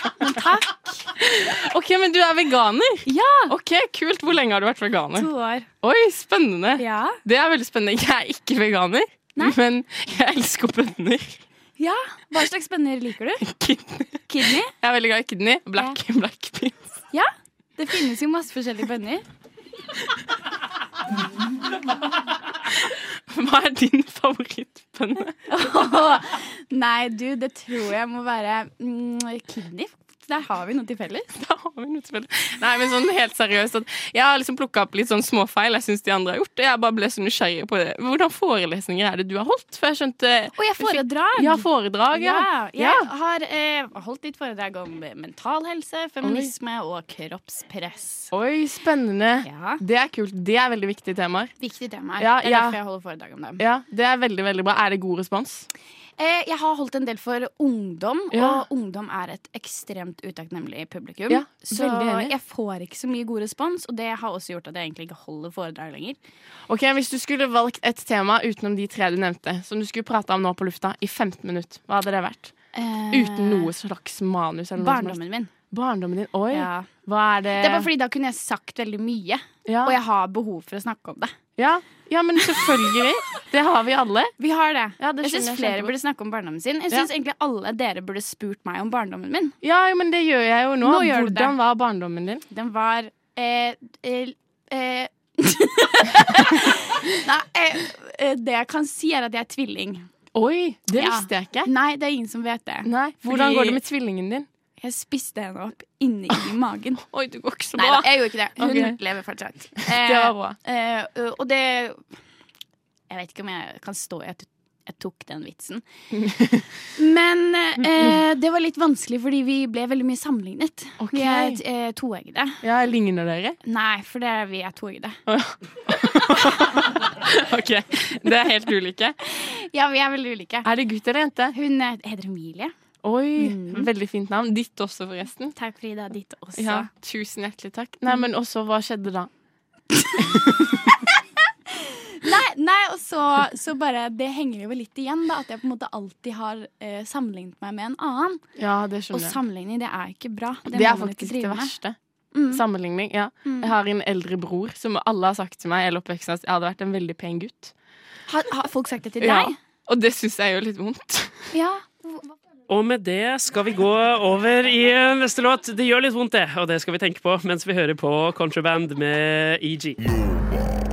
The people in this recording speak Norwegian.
det. Ok, Men du er veganer? Ja Ok, Kult. Hvor lenge har du vært veganer? To år. Oi, spennende. Det er veldig spennende. Jeg er ikke veganer, men jeg elsker bønner. Ja, Hva slags bønner liker du? Kidney? Jeg er veldig glad i kidney. Black, black beans. Ja, det finnes jo masse forskjellige bønner. Hva er din favorittbønne? Åh, Nei, du, det tror jeg må være mm, kidney. Der har vi noe til felles. Nei, men sånn helt seriøst at Jeg har liksom plukka opp litt sånn småfeil jeg syns de andre har gjort. og Jeg bare ble så nysgjerrig på det. Hvordan forelesninger er det du har holdt? For jeg skjønte Og jeg foredrag. Ja, foredrag, ja. jeg har eh, holdt litt foredrag om mental helse, feminisme og kroppspress. Oi, spennende. Det er kult. Det er veldig viktige temaer. Viktige temaer. Ja, det er ja. derfor jeg holder foredrag om dem. Ja, Det er veldig, veldig bra. Er det god respons? Eh, jeg har holdt en del for ungdom, Ja. og ungdom er et ekstremt utakknemlig publikum. Ja, så veldig enig. jeg får ikke så mye god respons, og det har også gjort at jeg egentlig ikke holder foredrag lenger. Ok, Hvis du skulle valgt et tema utenom de tre du nevnte, som du skulle prate om nå på lufta i 15 minutter, hva hadde det vært? Eh, Uten noe slags manus? Eller noe som helst. Barndommen min. Barndommen din? Oi. Ja. Hva er det Det er bare fordi da kunne jeg sagt veldig mye, og jeg har behov for å snakke om det. ja. ja, men selvfølgelig. Det har vi alle. Vi har det. det jeg syns skjønner flere jeg kjempegodt. burde snakke om barndommen sin. Jeg Ja. syns egentlig alle dere burde spurt meg om barndommen min. Ja, jo, men det gjør jeg jo nå. Nå gjør du det. Hvordan var barndommen din? Den var eh, eh, eh, Nei, eh, eh, det jeg kan si, er at jeg er tvilling. Oi, det visste jeg ikke. Nei, det er ingen som vet det. Hvordan går det med tvillingen din? Jeg spiste henne opp inni i magen. Oi, det går ikke så Nei bra. da, jeg gjorde ikke det. Hun Ok. lever fortsatt. Det var bra. Eh, eh, og det Jeg vet ikke om jeg kan stå i at jeg tok den vitsen. Men eh, det var litt vanskelig fordi vi ble veldig mye sammenlignet. Vi er eh, toeggede. Ja, ligner dere? Nei, for det er vi er toeggede. Ok, Det er helt ulike. Ja, vi er veldig ulike. Er det gutt eller jente? Hun er- heter Emilie. Oi, Veldig fint navn. Ditt også, forresten. Takk, Frida. Ditt Mhm. også. Mhm. Ja, tusen hjertelig takk. Nei, men også, hva skjedde da? Nei, nei og så, så bare Det henger jo litt igjen, da. At jeg på en måte alltid har eh, sammenlignet meg med en annen. Ja, det skjønner Og jeg. sammenligning, det er ikke bra. Det, må er man ikke faktisk drive det med. verste. Mm. Sammenligning, ja. Mm. Jeg har en eldre bror som alle har sagt til meg i hele oppveksten at jeg hadde vært en veldig pen gutt. Har, har folk sagt det til Ja, deg? og det syns jeg gjør litt vondt. Ja. Og med det skal vi gå over i eh, neste låt. Det gjør litt vondt, det, og det skal vi tenke på mens vi hører på Contraband med E EG.